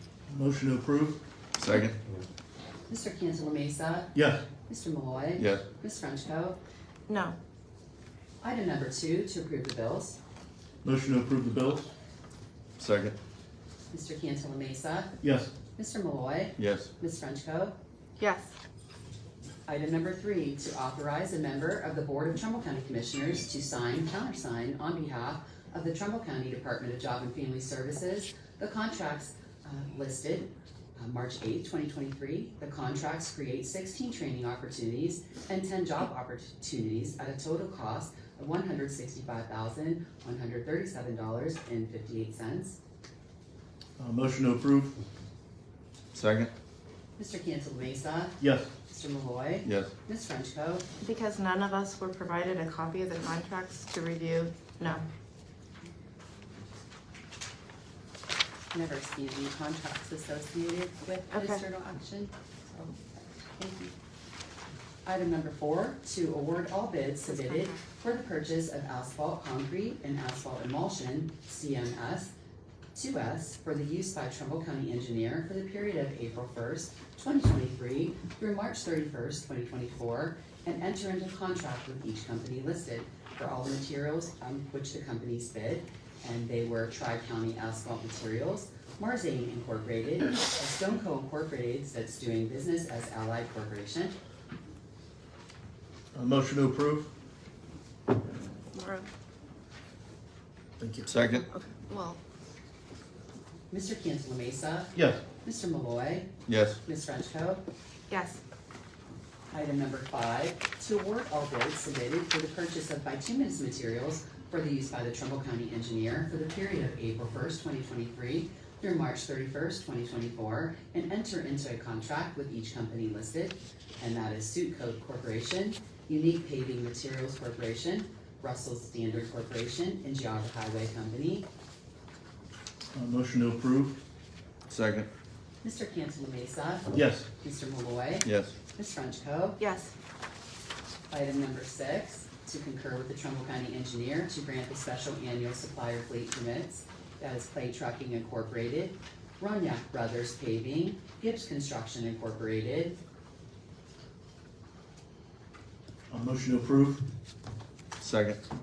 Motion to approve? Second? Mr. Cancela Mesa, Yes. Mr. Malloy. Yes. Ms. Frenchco. no, Item number two, to approve the bills. Motion to approve the bills? Second? Mr. Cancela Mesa, Yes. Mr. Malloy, Yes. Ms. Frenchco. yes, Item number three, to authorize a member of the Board of Trumbull County Commissioners to sign, countersign on behalf of the Trumbull County Department of Job and Family Services, the contracts uh, listed, uh, March 8, 2023. The contracts create 16 training opportunities and 10 job opportunities at a total cost of $165,137.58. Uh, motion to approve? Second? Mr. Cancel Mesa, Yes. Mr. Malloy, Yes. Ms. Frenchco. because none of us were provided a copy of the contracts to review, no. never see any contracts associated with Okay. this journal action. so, thank you. Item number four, to award all bids submitted for the purchase of asphalt concrete and asphalt emulsion, CMS, to us for the use by Trumbull County Engineer for the period of April first, twenty twenty-three through March thirty-first, twenty twenty-four, and enter into contract with each company listed for all the materials um, which the companies bid, and they were Tri-County Asphalt Materials, Marzane Incorporated, Stoneco Incorporated that's doing business as Allied Corporation, Uh, motion to approve? Laura, Thank you. Second? okay, well, Mr. Cantala Mesa, Yes. Mr. Malloy, Yes. Ms. Frenchco. yes, Item number five, to award all bids submitted for the purchase of bituminous materials for the use by the Trumbull County Engineer for the period of April first, twenty twenty-three through March thirty-first, twenty twenty-four, and enter into a contract with each company listed, and that is Suit Coat Corporation, Unique Paving Materials Corporation, Russell Standard Corporation, and Geauga Highway Company. Uh, motion to approve? Second? Mr. Cantala Mesa, Yes. Mr. Malloy, Yes. Ms. Frenchco. yes, Item number six, to concur with the Trumbull County Engineer to grant the special annual supplier fleet permits. That is Clay Trucking Incorporated, Ronyak Brothers Paving, Gibbs Construction Incorporated. Uh, motion to approve? Second?